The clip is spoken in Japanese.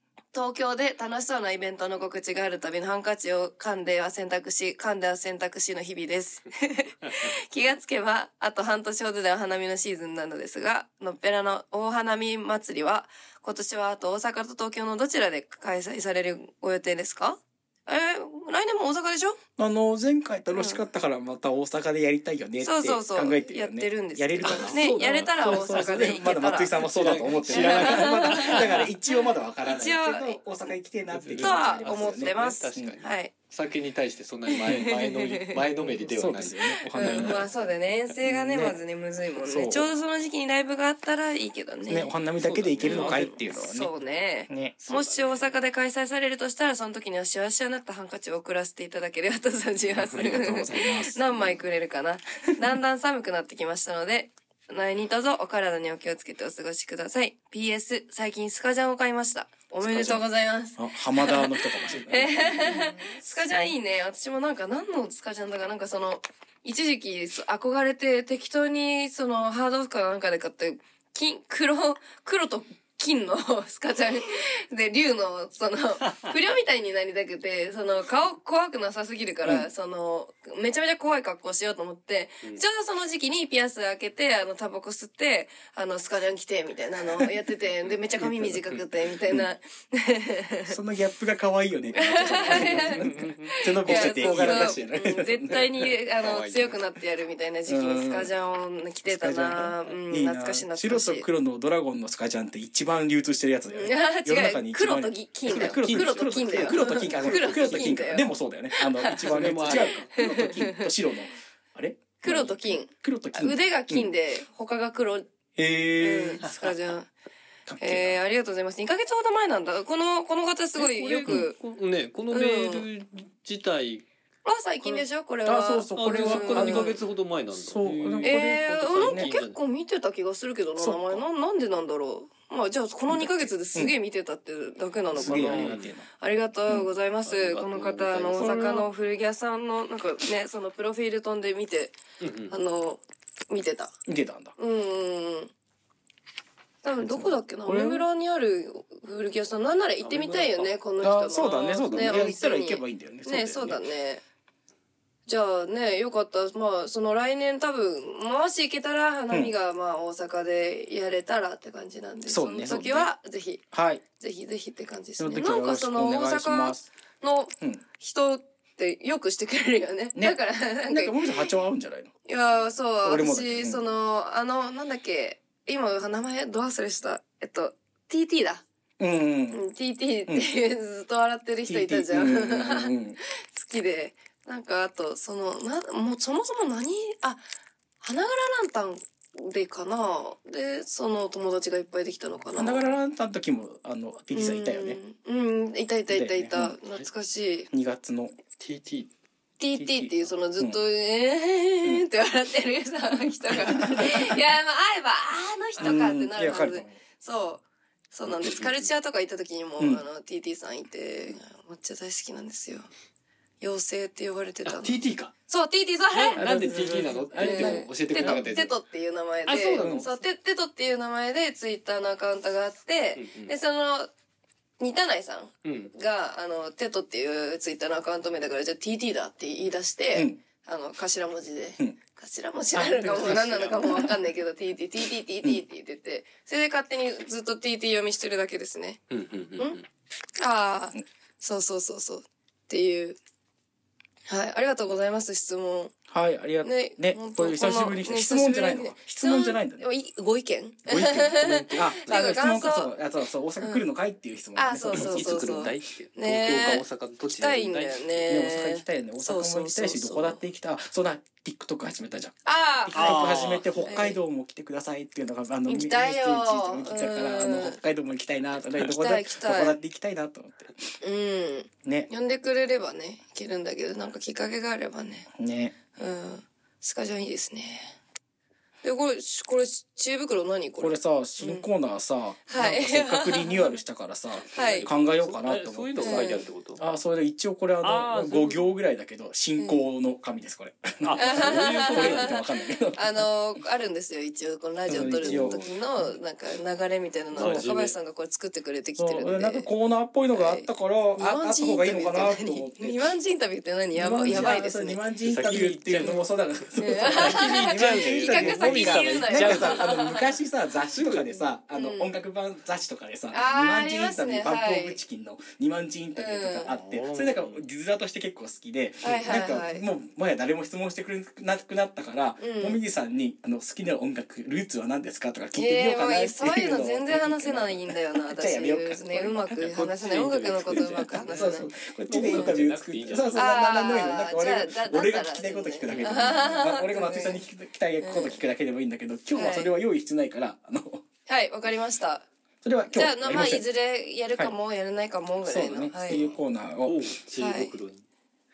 東京で楽しそうなイベントの告知があるたびのハンカチを噛んでは選択し、噛んでは選択しの日々 です。気がつけば、あと半年ほどでお花見のシーズンなのですが、のっぺらの大花見祭りは、今年はあと大阪と東京のどちらで開催されるご予定ですかえー来年も大阪でしょあの前回楽しかったからまた大阪でやりたいよねって考そうそうそうえてるよね。やってるんですやけどれるかな。ねそうだやなれたら大阪で行けたらそうそうそうまだ松井さんもそうだと思ってる知らないからまだだから一応まだわからないけど一大阪に来てえなっていう気持ちとあはりますよね思ってます。確かにはい。酒に対してそんなに前前のめり前のめりでそはうなでいすよね。お花う見ん、まあそうだよね。遠征がね、ねまずね、むずいもんそうね。ちょうどその時期にライブがあったらいいけどねお花見だけで行けるのかいっていうのそはうねね。。ね。もし大阪で開催されるとしたら、その時にはシワシワになったハンカチを送らせていただければと存じますあ。りがとうございます。何枚くれるか な。だんだん寒くなってきましたので、何卒お体にお気をつけてお過ごしください。PS、最近スカジャンを買いました。おめでとうございます。あ浜田の人かもしれない。 スカジャンいいね。私もなんか何のスカジャンだかなんかその、一時期そ憧れて適当にそのハードオフかなんかで買って、金、黒、 黒と金の スカジャンで、竜のその、不良みたいになりたくて、その顔怖くなさすぎるから、うその、めちゃめちゃ怖い格好しようと思って、んちょうどその時期にピアス開けて、あの、タバコ吸って、あの、スカジャン着て、みたいなのをやってて、で、めっちゃ髪短くて、みたいな。そのギャップが可愛いよねって思っちゃった。なんか背伸いびやしててそう小そう柄だしね。うん絶対にあ可の愛い強くなってやるみたいな時期にスカジャンを着てたな、うん、いいな懐かしい懐かしい白と黒のドラゴンのスカジャンって一番流通してるやつだよね。世のあ中違にう一黒番とぎ金だよ黒黒と金だよ黒と金か黒と金だよ黒と金かでもそうだよねあの一番ね違そうれもかある黒と金と白のあれ黒と金黒とあ金腕が金で他が黒、うん、へえスカ ジャンかっけええー、ありがとうございます2ヶ月ほど前なんだこのこの方すごいよくこれねこのメール自体あ最近でしょこれなはあそうそうここれれははうん2ヶ月ほど前なんだそうなんかえー、これなんか結構見てた気がするけどなそっ名か前ななんでなんだろうまあじゃあこの2ヶ月ですげえ見てたってだけなのすかな、げえありがてえなありがとうございます。うんこの方、あの、ありがとうご大ざいま阪すの古着屋さんの、なんかね、そのプロフィール飛んで見て、うんうんあの、見てた。見てたんだうんうんうん。多分どこだっけなこれ梅村にある古着屋さん、なんなら行ってみたいよね、この人の。あそうだねそうだねねいや行ったら行けばいいんだよねね、そうだねね。じゃあね、よかった。まあ、その来年多分、もし行けたら花見が、まあ、大阪でやれたらって感じなんで、そうねの時は、ぜひ、はいぜひぜひって感じですそのね。時はなよんろかしそくのお大願いしま阪すのうん人ってよくしてくれるよね。ねだから、なんか、なんかもみさん波長合うんじゃないのいやー、そう、俺もだけ私、どうんその、あの、なんだっけ、今、名前、ど忘れした。えっと、TT だ。うんうん TT っていう、ずっと笑ってる人いたじゃん。う 好うんうんきで。なんか、あと、その、な、もう、そもそも何、あ、花柄ランタンでかなで、その、友達がいっぱいできたのかな。花柄ランタンの時もあのピリさんいたよねうん。うん、いたいたいたいだた。よね懐かしい。 2月の TT TT っていうそのずっと、えー って笑ってるさ人が。いや、まあ、会えば、ああの人かってなうんいやるわかはるとず思。うそう。そうなんです。カルチャーとか行った時にも、うんあの、TT さんいて、抹茶大好きなんですよ。妖精って呼ばれてたあの。 TT か。そう、TT さんはえいあなんで TT なのってえでも教えてくれなかったテトテやつ。トっていう名前であそうなのテテトっていう名前でツイッターのアカウントがあって、でその似たないさんうんうん。があのテトっていうツイッターのアカウント名だからじゃあ TT だって言い出して、うんあの頭文字で、うん頭文字なのかもあ何なのかもわかんないけど TTTTTT って言っててそれで勝手にずっと TT 読みしてるだけですねうんうんうんうん。ああそうそうそうそうっていうはいありがとうございます質問はい、ありがとう。ねね、本当こういう久しぶりに、このね質問じゃないのか質問じゃないんだねで。もいご意見ご意見、コメン ト。 あ、なんかあ質問感想か、そう、あ、そう、そう、大阪来るのかいっていう質問ね。うんあそうそういいつつ来るんだいって。ねえ東京か大阪どっ行ちきたいんだよね。ね、大阪行きたいよね。大そうそ阪うそうそうも行きたいし、どこだって行きたい。あそうだ、TikTok 始めたじゃん。ああ、 TikTok 始めて、あー北海道も来てくださいっていうのが、あの、行きたいよメッセージとか来たから、あうんの、北海道も行きたいなとか、ど行きたこいだ、ど行きこたいだって行きたいなと思って。うん。ね、呼んでくれればね、行けるんだけど、なんかきっかけがあればね。ね。うん。スカジャンいいですね。で、これ、しこれ、知恵袋何ここれれさ、新コーナーさ、なんかいせっかくリニューアルしたか らさ、はい考えようかなと思って。そういうのが書いてあるってことあそれで一応これあのあー5行ぐらいだけど進行の紙ですこれ。あ、そういうここれってわかんないけ ど。あの、あるんですよ、一応。このラジオ撮る時の、なんか流れみたいなのを真面目若林さんがこれ作ってくれてきてそるんうで。なんかコーナーっぽいのがあったから、あ二あ万った字イ方ンがタいいビューのかってなと思っ何て。二万字インタビューって何やばやばいです二ね。万字インタビューっていうのもそうだから。そう企 画先に言うなよなんか。さあの昔さ雑誌とかでさあの、うん音楽版雑誌とかでさあー二万字インタビありますねュー、バンプオブチキンの2万字インタビューとかあって、うんそれなんか字面として結構好きで、はいはいはいなんかもうもはや誰も質問してくれなくなったから、うんもみじさんにあの「好きな音楽ルーツは何ですか?」とか聞いてみえようえかもなうっいていういそういうの全然話せないんだよな じゃあ私やめようかねうまく話せない音楽のことうまく話せそうないそうこっちでインタビュー作ってそうそうあーななんでもいいのなんか俺がじゃあだだったら俺が聞きたいこと聞くだけでもいいあ ーまあ俺が松井さんに聞きたいこと聞くだけでもいいんだけど今日はそれは用意してないからあのはいわかりましたそれはじ今日ゃあはやりまあませいんずれやるかもやらないかもぐそらいうだねのはっていういコーナーとを知恵袋に。